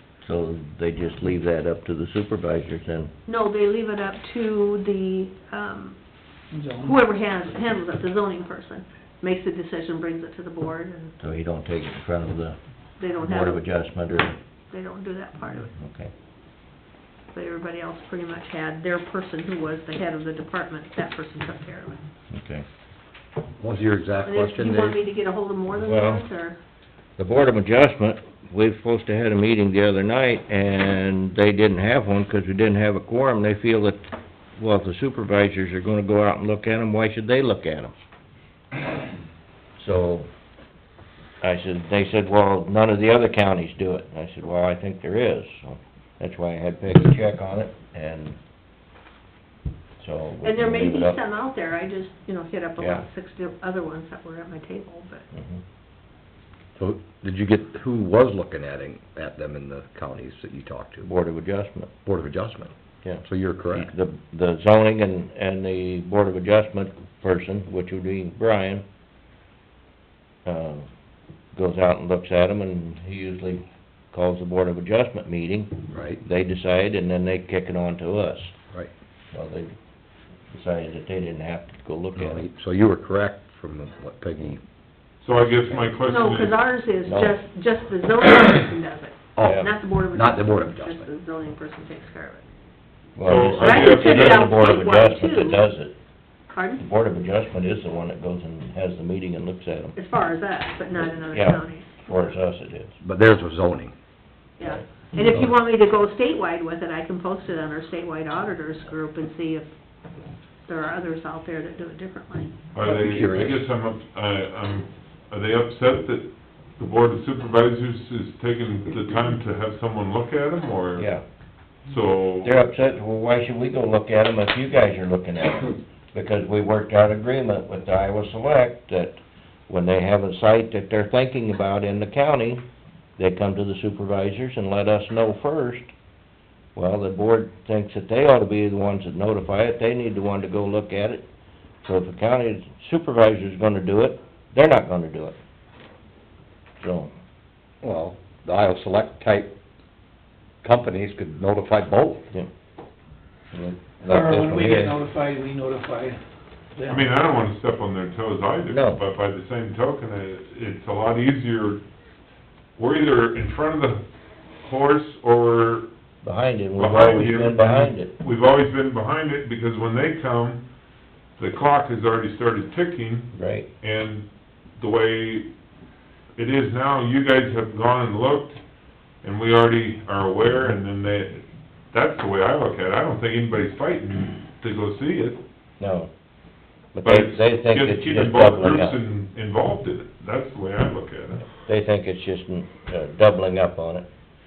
So they just leave that up to the supervisors then? No, they leave it up to the, um, Zone. whoever has, handles it, the zoning person, makes the decision, brings it to the board, and So you don't take it in front of the they don't have, Board of Adjustment or, they don't do that part of it. okay. But everybody else pretty much had their person who was the head of the department, that person took care of it. Okay. What was your exact And if question, you want me to Dave? get a hold of more than Well- that, or? The Board of Adjustment, we were supposed to had a meeting the other night, and they didn't have one because we didn't have a quorum. They feel that, well, if the supervisors are gonna go out and look at them, why should they look at them? So, I said, they said, well, none of the other counties do it. And I said, well, I think there is, so that's why I had Peggy check on it, and so. we And there can may leave be it up. some out there, I just, you know, hit up about Yeah. six di- other ones that were at my table, but Mhm. So, did you get, who was looking at, it- at them in the counties that you talked to? Board of Adjustment, Board of Adjustment, yeah. so you're correct. The, the zoning and, and the board of adjustment person, which would be Brian, uh, goes out and looks at them, and he usually calls the board of adjustment meeting. Right, They decide, and then they kick it on to us. right. Well, they decided that they didn't have to go look at it. So you were correct from what Peggy, So I guess my No, question because is, ours is No. just, just the zoning person does it, oh, not the board of adjustment. Not the Board of Just the zoning person takes care of it. Well, So, it's- I it's guess- the other board of adjustment Too. that does it. The Pardon? board of adjustment is the one that goes and has the meeting and looks at them. As far as us, but not in other Yeah. counties. Whereas us, it is. but theirs was zoning. Yeah. And if you want me to go statewide with it, I can post it on our statewide auditors group and see if there are others out there that do it differently. are they, I Curious. guess I'm, up- I, I'm, are they upset that the board of supervisors is taking the time to have someone look at them, or? Yeah. So, They're upset, well, why should we go look at them if you guys are looking at them? Because we worked out agreement with Iowa Select that when they have a site that they're thinking about in the county, they come to the supervisors and let us know first. Well, the board thinks that they ought to be the ones that notify it, they need the one to go look at it. So if the county supervisor's gonna do it, they're not gonna do it. So, Well, the Iowa Select type companies could notify both. yeah. Like this Or when one we here. get notified, we notify them. I mean, I don't wanna step on their toes either, No. but by the same token, I- it's a lot easier, we're either in front of the horse or behind it, we've behind always you. been behind it. We've always been behind it, because when they come, the clock has already started ticking, Right. And the way it is now, you guys have gone and looked, and we already are aware, and then they, that's the way I look at it. I don't think anybody's fighting to go see it. No. But But they, it's they think just it's keeping just both doubling up. groups in- Involved in it. That's the way I look at it. They think it's just uh, doubling up on it.